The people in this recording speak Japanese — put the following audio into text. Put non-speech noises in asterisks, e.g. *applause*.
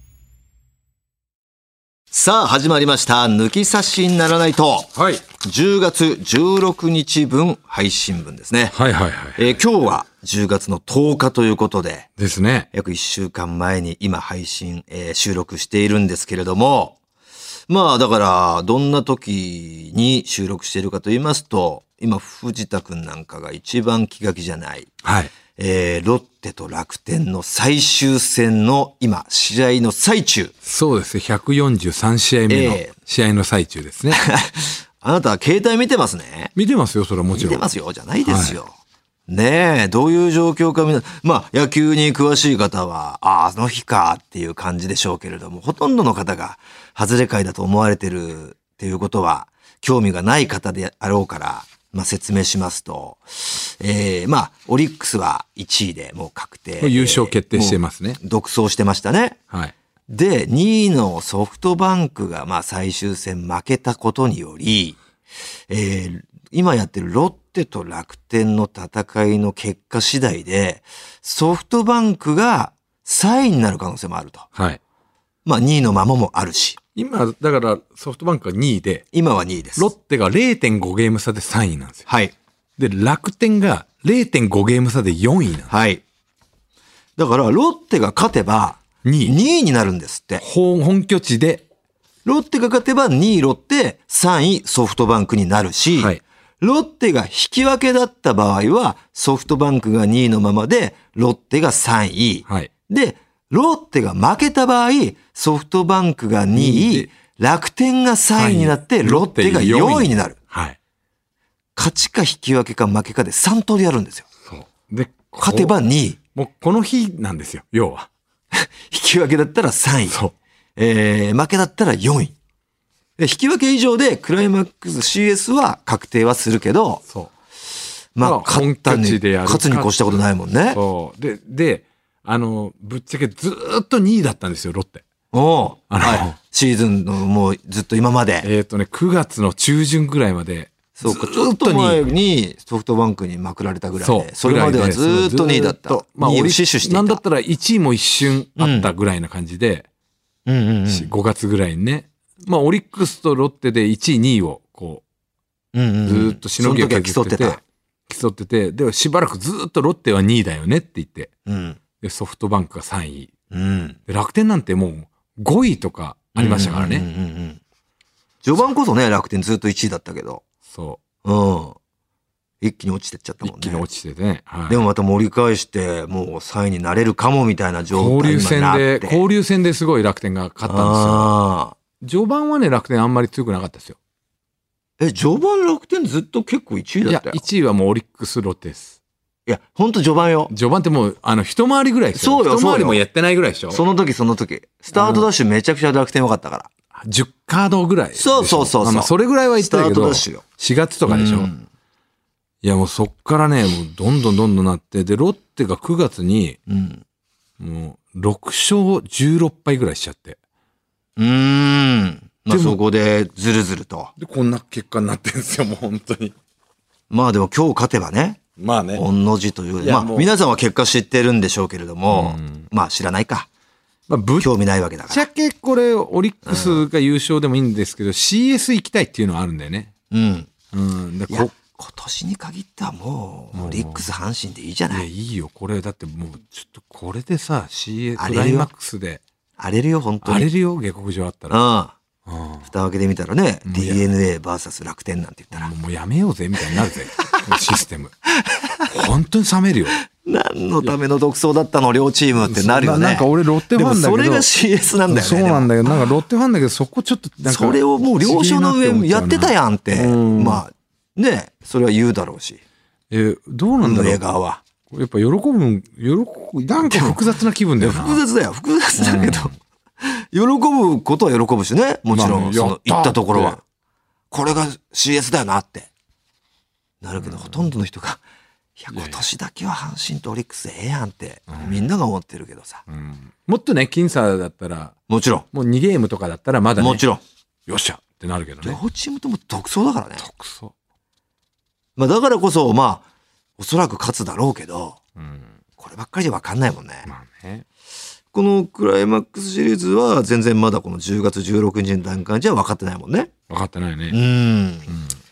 さあ始まりました「抜き差しにならないと」はい10月16日分配信分ですね、はいはいはい。えー今日は10月の10日ということでですね。約1週間前に今配信、えー収録しているんですけれどもまあだからどんな時に収録しているかと言いますと今藤田君なんかが一番気が気じゃないはい。えーロッテと楽天の最終戦の今、試合の最中。そうですね。143試合目のええ試合の最中で *laughs* すね。あなたは携帯見てますね。見てますよ、それはもち見ろてん。ますよ、じゃないですよ。ねえ、どういう状況かみんな、まあ野球に詳しい方は、ああ、あの日かっていう感じでしょうけれども、ほとんどの方が、外れ会だと思われてるっていうことは、興味がない方であろうから、まあ説明しますと、えー、まあ、オリックスは1位でもう確定。優勝決定してますねもう独走してましたね。はい。で、2位のソフトバンクが、まあ、最終戦負けたことにより、えー今やってるロッテと楽天の戦いの結果次第で、ソフトバンクが3位になる可能性もあると。はい。まあ、2位のままもあるし、今、だからソフトバンクが2位で、今は2位です。ロッテが0.5ゲーム差で3位なんですよ。はい。で、楽天が0.5ゲーム差で4位なんです。はい。だから、ロッテが勝てば、 2 2位位になるんですって。本本拠地で、ロッテが勝てば2位ロッテ、3位ソフトバンクになるし、はいロッテが引き分けだった場合は、ソフトバンクが2位のままで、ロッテが3位。はい。で、ロッテが負けた場合、ソフトバンクが2位で、楽天が3位になって、ロッテが4位になる。はい。勝ちか引き分けか負けかで3通りやるんですよ。そう。で、こ勝てば2位、引もうこの日なんですよ、要は。き分けだったら3位。そう。えー、負けだったら4位。で、引き分け以上でクライマックス CS は確定はするけど、そう。ままあ、あ勝った本に、拠地でやるか勝つに越したことないもんね。そう。で、で、あの、ぶっちゃけずーっと2位だったんですよ、ロッテ。おうあのはい。シーズンのもうずっと今まで。えっ、とね、9月の中旬ぐらいまで、そうか、ちずーょっっとと前2位。にソフトバンクにまくられたぐらいで、それぐらまいではずーっと2位だった。ずーまあ、 2位オをリ死守していた。なんだったら1位も一瞬あったぐらいな感じで、うんうんうん。 5月ぐらいにね。まあ、オリックスとロッテで1位、2位を、こうんうんうう、んずーっとしのぎをその時削はっ競てってて、た。競ってて、で、しばらくずーっとロッテは2位だよねって言って、うん。で、ソフトバンクが3位。うん。で楽天なんてもう5位とかありましたからね。うんうんうんうん。序盤こそね、楽天ずっと1位だったけど。そうん。一気に落ちてっちゃったう。もんね。一気に落ちててね。はいでもまた盛り返して、もう3位になれるかもみたいな状態交流戦で、流交流戦ですごい楽天が勝ったんですよ。あ序盤はね、楽天あんまり強くなかったですよ。ーえ、序盤楽天ずっと結構1い位だや、ったよ。い1位はもうオリックス・ロッテです。や、ほんと序盤よ。序盤ってもう、あの、一回りぐらいですよ。そうよ一そう回りよもやってないぐらいでしょ。その時その時。スタートダッシュめちゃくちゃ楽天良かったから。 10カードぐらいでしそょ。うそうそうそうまあまあ、それぐらいは言ってたスけタートど、ダッシュよ4月とかでしょ。うんいや、もうそっからね、もうどんどんどんどんなって、で、ロッテが9月に、うん。もう、6勝16敗ぐらいしちゃって。うーん。まあでもそこでずるずると。で、こんな結果になってんですよ、もう本当に。まあでも今日勝てばね、まあね御の字という。いやまあもう皆さんは結果知ってるんでしょうけれども、まあ知らないか。まあ、ぶっ興味ないわけだぶっかちら。ゃけこれ、オリックスが優勝でもいいんですけど、CS 行きたいっていうのはあるんだよね。うん。うん。だいこや、今年に限ってはもう、オリックス阪神でいいじゃいなや、い。いいよ。これ、だってもう、ちょっとこれでさ、CS、荒れクるよライマックスで、荒れるよ、本当荒に。うれん。るよ、下克上あったら。蓋うん。開もけてみたらね、DeNAVS 楽天なんて言ったら、うもうやめようぜ、みたいになるぜ。 *laughs* このシステム。本当に冷めるよ。何のための独走だったの、両チームってなるよそんね。ななんか俺ロッテファンだけどでもそれが CS なんだよね。そうなんだだけど、なんかロッテファンだけど、そこちょっとなんか、それをもう了承の上やってたん。やんって。うんまあ、ね、それは言うだろうし、え、どうなんだ運ろ営う。側は。やっぱ喜ぶん、喜ぶ、なんか複雑な気分だよな。複雑だよ、複雑だけど。喜ぶことは喜ぶしね、もちろまあん、そやっの、た行ったところっはて。これが CS だよなって。なるけど、ほとんどの人が、いや、今年だけは阪神とオリックスでええやんって、みんなが思ってるけどさ。うんもっとね、僅差だったら、もちろん、もう2ゲームとかだったらまだね、もちろん。よっしゃってなるけどね。両チームとも独走だからね。くそ。まあ、だからこそ、まあ、おそらく勝つだろうけど、うん。こればっかりじゃ分かんないもんね。まあね。このクライマックスシリーズは全然まだこの10月16日の段階じゃ分かってないもんね。分かってないね。うん。